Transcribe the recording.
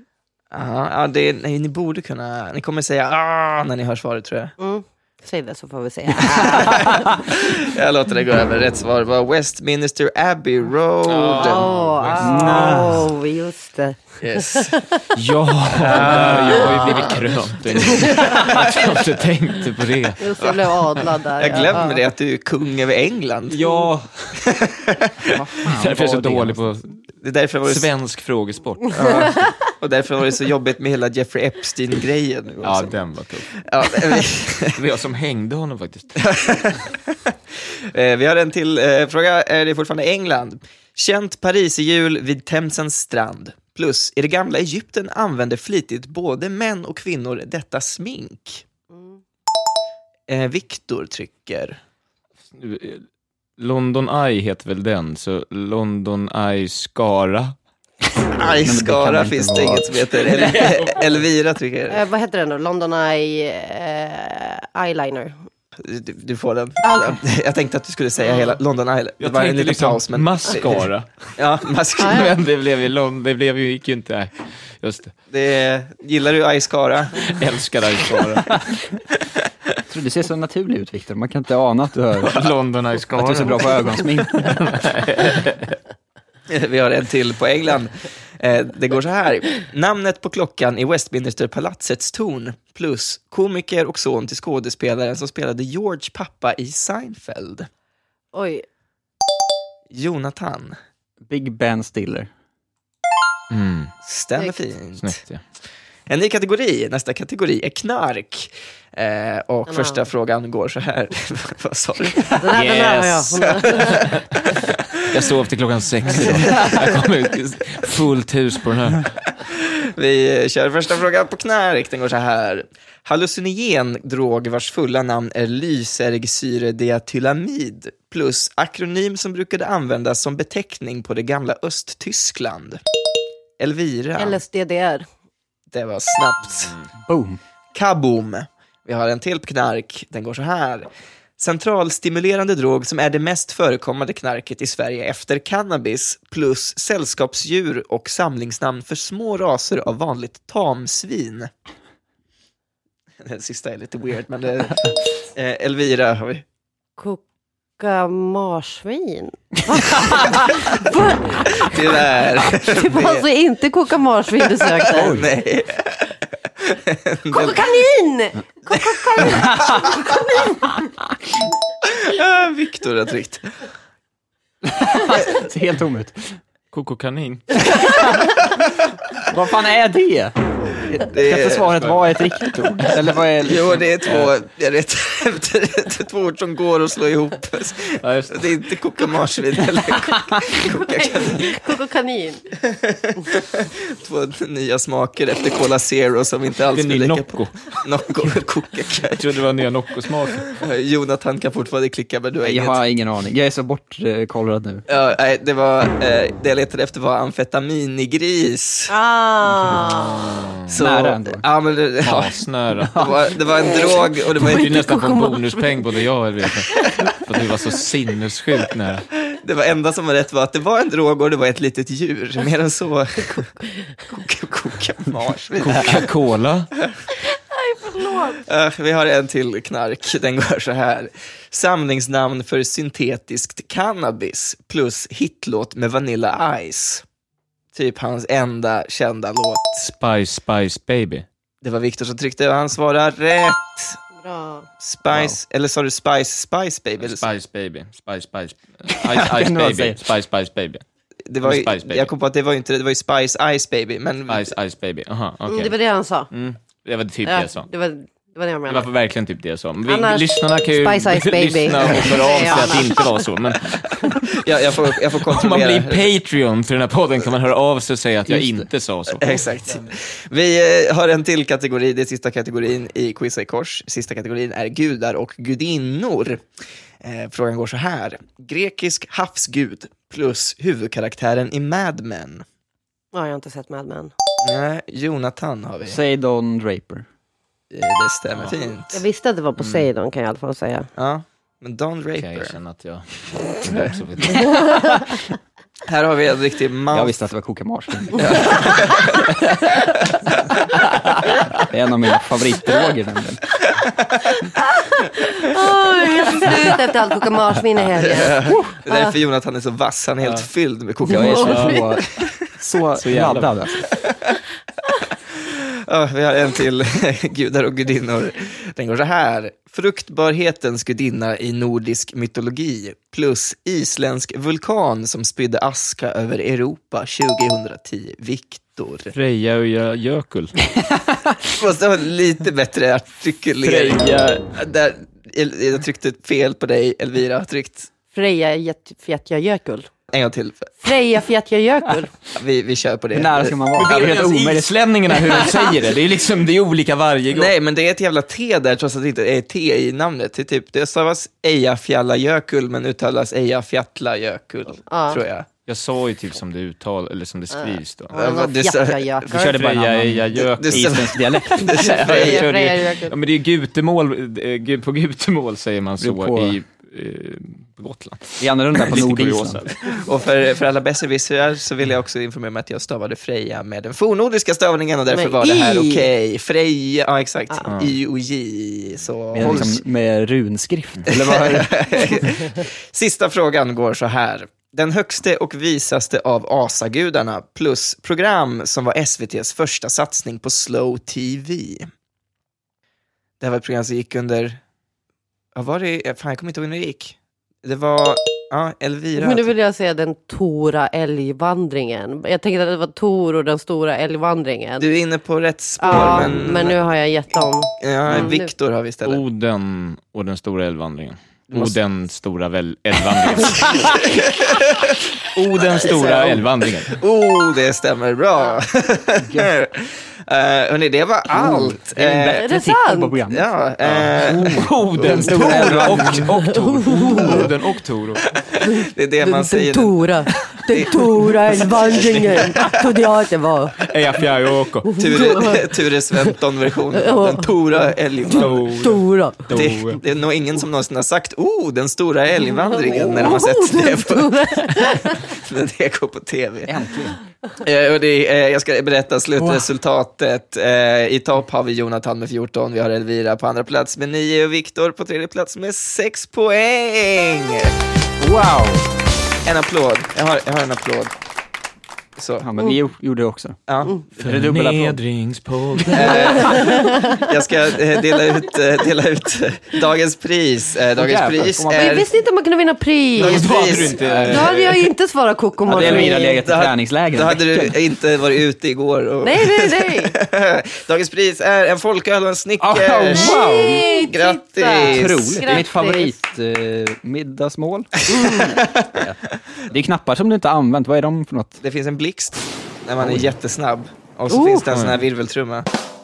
Ja, ja, det är, nej, ni borde kunna... Ni kommer säga ah när ni hör svaret tror jag. Mm. Säg det så får vi se. Jag låter det gå över. Rätt svar var Westminster Abbey Road. Åh, Ah. oh, just det. Yes. Ja, jag har ju blivit krönt. Att jag inte tänkte på det. Just det, jag blev adlad där. Jag glömmer Ja. det att du är kung över England. Ja, därför är jag så var det dålig på Det är därför var det så, svensk frågesport. ja. Och därför var det så jobbigt med hela Jeffrey Epstein-grejen. Ja, också. den var tuff. Ja, men- Det var jag som hängde honom faktiskt. Eh, Vi har en till eh, fråga. Eh, Det är fortfarande England. Känt pariserhjul vid Themsens strand. Plus, i det gamla Egypten använde flitigt både män och kvinnor detta smink. Mm. Eh, Viktor trycker. London Eye heter väl den, så London Eye Skara. Aj, kan Skara inte finns det vara. inget som heter. El- Elvira trycker. Eh, vad heter den då? London Eye eh, Eyeliner. Du, du får den. Ah, Jag tänkte att du skulle säga hela London Island. Det Jag var en tänkte liten liksom paus, men... mascara, Ja, mask. Ja, ja. men det blev ju, Lon- det blev ju, gick ju inte, nej. Just det. Det, gillar du Aj, Skara? Älskar Eye Skara. Jag tror du ser så naturlig ut, Viktor. Man kan inte ana att du, hör, att London Eye Skara. du är så bra på ögonsmink. Vi har en till på England. Eh, Det går så här. Namnet på klockan i Westminsterpalatsets torn plus komiker och son till skådespelaren som spelade George pappa i Seinfeld. Oj, Jonathan. Big Ben Stiller. Mm, Stämmer Snyggt. fint. snyggt ja. En ny kategori. Nästa kategori är knark. Eh, och Anna. första frågan går så här. Vad sa du? den här, den här har jag. Yes. Jag sov till klockan sex idag. Jag kom ut fullt hus på den här. Vi eh, kör första frågan på knark. Den går så här. Hallucinogen drog vars fulla namn är lysergsyredeatylamid plus akronym som brukade användas som beteckning på det gamla Östtyskland. Elvira. LSDDR. Det var snabbt. Boom. Kaboom. Vi har en till på knark. Den går så här. Centralstimulerande drog som är det mest förekommande knarket i Sverige efter cannabis plus sällskapsdjur och samlingsnamn för små raser av vanligt tamsvin. Den sista är lite weird, men det, eh, Elvira har vi. Koka marsvin. Tyvärr. Det var alltså inte koka marsvin du sökte. Nej. Koka kanin! Ah, Viktor har tryckt. Ser helt tom ut. Koko kanin. Vad fan är det? Det Ska inte svaret vara ett riktigt ord? Eller vad är Jo, det är två, jag vet, det är två ord som går att slå ihop. Ja, just det. Det är inte koka marsvin eller koka, koka kanin. Koko kanin. Två nya smaker efter Cola Zero som inte alls Det är blir ny lika på. Nocco. Nocco och koka kanin. Jag trodde det var nya Nocco-smak. Jonathan kan fortfarande klicka, men du har Jag inget. har ingen aning. Jag är så bortkollrad nu. Ja, nej, det, var, eh, det jag letade efter var amfetaminigris. Ah. Så, Mm. nära ändå. Ja, men det, ja, Asnära. det, var, det var en drog och det var, Det är en, nästan på en bonuspeng både jag och Elvira. För att vi var så sinnessjukt nära. det var enda som var rätt var att det var en drog och det var ett litet djur. Mer än så. Koka, koka marsvin. Coca-Cola. Eh, vi har en till knark. Den går så här. Samlingsnamn för syntetiskt cannabis plus hitlåt med Vanilla Ice. Typ hans enda kända låt. Spice, spice baby. Det var Viktor som tryckte och han svarar rätt. Bra. Spice, eller sa du Spice Spice Baby? Eller- Spice baby. Spice, spice. Ice, är ice nog vad jag baby. säger. Spice, spice baby. Det var ju, Spice Baby. Jag kom på att det var ju inte det, det var ju Spice Ice Baby. Men Ice, ice baby. Aha, okej. Mm, Det var det han sa. Mm, det var typ det Ja, jag sa. det, var, det var det jag Det menade. var verkligen typ det jag sa. Men Vi, Annars- lyssnarna kan ju Spice Ice Baby. lyssna och höra av sig Ja. att det inte var så. Men jag, jag, får, jag får om man kontrollera. blir Patreon till den här podden kan man höra av sig och säga att jag Just det. inte sa så. Exakt. Vi eh, har en till kategori, det är sista kategorin i Quizza i kors. Sista kategorin är gudar och gudinnor. Eh, frågan går så här. Grekisk havsgud plus huvudkaraktären i Mad Men. Ja, jag har inte sett Mad Men. Nej, Jonathan har vi. Eh, Säg Don Draper. Det stämmer fint. Jag visste att det var Poseidon kan jag i alla fall säga. Ja, men Don Kan jag Draper. erkänna att jag... jag också vet. Här har vi en riktig Jag mouth visste att det var Koka Marsvin. Det är en av mina favoritdroger nämligen. Oj, jag är slut efter allt Coca Marsvin i helgen. Det är därför Jonathan är så vass, han är helt fylld med kokain. Jag är så, så, så jävla- laddad. Alltså. Ja, vi har en till, gudar och gudinnor. Den går så här. Fruktbarhetens gudinna i nordisk mytologi plus isländsk vulkan som spydde aska över Europa 2010. Viktor. Freja och Jö- Jökull. Måste ha lite bättre artikulering. eh, Freja. Där, El- jag tryckte fel på dig, Elvira har tryckt Freja Jet- Fjättja Jökull. en gång till. Freja Fjättja Jökull. Vi, vi kör på det. Hur nära ska man Det vara? är Det är ju helt ens omöjligt. islänningarna hur de säger det. Det är liksom, det är olika varje gång. Nej, men det är ett jävla T där, trots att det inte är T i namnet. Det, är typ, det stavas Eyjafjallajökull, men uttalas Eyjafjallajökull, Ja. tror jag. Jag sa ju typ som det uttal eller som det skrivs då. Ja, vad- det- Fjättja Jökull. Vi körde bara en Freja, annan Eja, Jökull. det- det- isländsk dialekt. Jag Freja, körde Freja ju- Jökull. Ja, men det är gutemål, eh, gu- på gutemål säger man så Beror på- i eh, på Gotland. Det är annorlunda på Lite kuriosa. Nordisland. Och för, för alla besserwissrar så vill jag också informera mig att jag stavade Freja med den fornnordiska stavningen och därför Med var det här i. okej. Freja, ja exakt. I och J. Så Med, håll- liksom, med runskrift. Eller vad är det? Sista frågan går så här. Den högste och visaste av asagudarna plus program som var SVTs första satsning på slow TV. Det här var ett program som gick under... Vad var det? Fan, jag kommer inte ihåg när det gick. Det var... Ja, Elvira. Men nu vill jag säga den Tora älgvandringen. Jag tänkte att det var Tor och den stora älgvandringen. Du är inne på rätt spår, ja, men... men nu har jag gett om. Ja, Mm. Viktor har vi istället. Oh. Oden och den stora älvvandringen. måste- Oden stora väl- älvvandringen. Oden stora älvvandringen. Oh, det stämmer bra. uh, hörni, det var allt. Det är Oh. en Eh, Är bättre det titel sant? på programmet. ja, eh, Oden stora älvvandringen. Och, och Tor. Oden och Tor. det är det man säger. Tora, den Tora älgvandringen. Trodde jag att det var. Eja, fjärja och åko. Ture, Ture Sventon-versionen av den Tora älgvandringen. Oh. Tora. Det, det är nog ingen som någonsin har sagt oh, den stora älgvandringen när de har Oh, sett den det på, stora- när det går på tv. Äntligen. Eh, och det, är- eh, jag ska berätta slutresultatet. Eh, I topp har vi Jonathan med 14, vi har Elvira på andra plats med 9 och Viktor på tredje plats med 6 poäng. Wow! En applåd. Jag har, jag har en applåd. Så. Ja, men vi o- gjorde det också. Mm. Ja. Är det dubbel applåd? Förnedringspodden. Jag ska eh, dela ut, eh, dela ut eh, dagens pris. Eh, dagens jävlar, pris får man- Jag är... visste inte om man kunde vinna pris. Dagens Vad hade du pris. inte- eh, Då hade jag inte svarat Coco Hade Marley. Elvira legat i Det hade- träningsläger Då hade en du vecka. inte varit ute igår. Och... Nej, nej, nej. Dagens pris är en folköl och en Oh, snickers. wow. Nej, titta. Grattis. Otroligt. Det är mitt Grattis. favoritmiddagsmål. Eh, middagsmål. Ja. det är knappar som du inte har använt. Vad är de för något? Det finns en blixt när man är jättesnabb. Och så Oh. finns det en sån här virveltrumma